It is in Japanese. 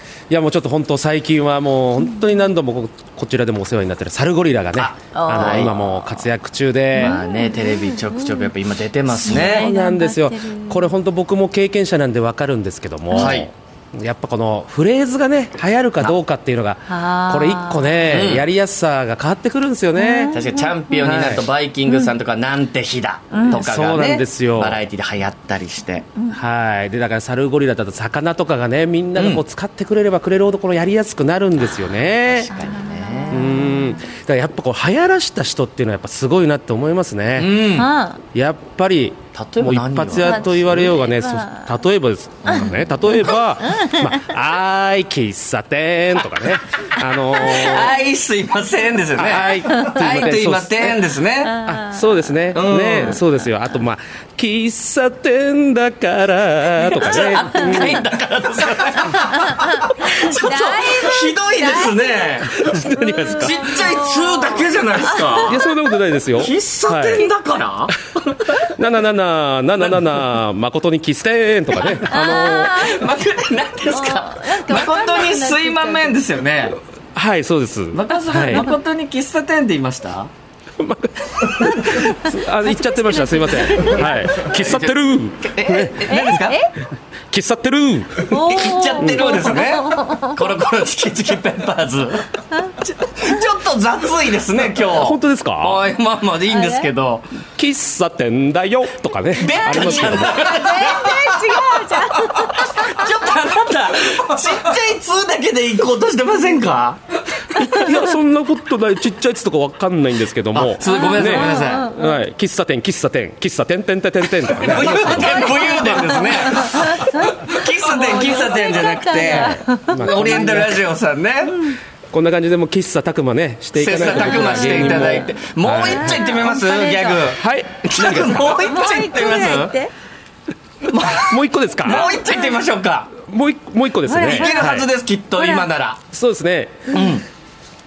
いやもうちょっと本当最近はもう本当に何度もここちらでもお世話になってるサルゴリラがね、ああはのい今もう活躍中で。まあね、テレビちょくちょくやっぱ今出てますそうね。なんですよ頑張ってるこれ本当僕も経験者なんでわかるんですけども、はいやっぱこのフレーズがね流行るかどうかっていうのあがーこれ一個ね、やりやすさが変わってくるんですよね。確かにチャンピオンになるとはいバイキングさんとかなんて日だとかそがうなんね、ですよバラエティで流行ったりして。はい、でだからサルゴリラだと魚とかがねみんながこう使ってくれればくれるほどこのやりやすくなるんですよね。確かにね。うんだからやっぱこう流行らした人っていうのはやっぱすごいなって思いますうね。ん。あやっぱり例えばもう一何発屋と言われようがね、例そえうば例えばです、ね、例えば、まあ、あい喫茶店と かね、あのーはい、すいませんですよね。ははい、いと言いませんですね。あそうですね、うんね、そうですよ、あとまあ、喫茶店だからとかね、 ないんだからですよね ちょっとだいひどいですね。何がですかちっちゃい2だけじゃないですかい。や、そんなことないですよ。喫茶店だから、なななななななな誠に喫茶店とかね。あ まくなんですかなんかわかんなく誠なってにきたすいまめんですよねのはい、そうです。誠さんはい、あ誠に喫茶店って言いました言っちゃってました。すいません。はい、喫茶ってる、えええ何ですか喫茶ってる。おー言っちゃってるんですねコロコロチキチキペッパーズ ちょちょっと雑いですね今日本当ですか。おいまあまあいいんですけど喫茶店だよとかね。ありますけども。ちょっとあなたちっちゃい2だけで行こうとしてませんかいやそんなことないちっちゃいやつとかわかんないんですけどもあすごいごめんなさい、ねごめんなさい。はい、喫茶店喫茶店喫茶店店店店店とかね武勇伝、武勇伝ですね。喫茶店、喫茶店じゃなくて、オリエンタルラジオさんね、こんな感じでもう喫茶たくまねしていか切ない磋と琢磨していただいて、もう一丁いってみますギはいャグ。はいギャグ、もう一もう丁い一っ個てぐみまらい言っす て。もう一個ですかもう一丁いってみましょうか。もう一もう一個ですねほらいけるはずはいです、きっと、今なら。そうですね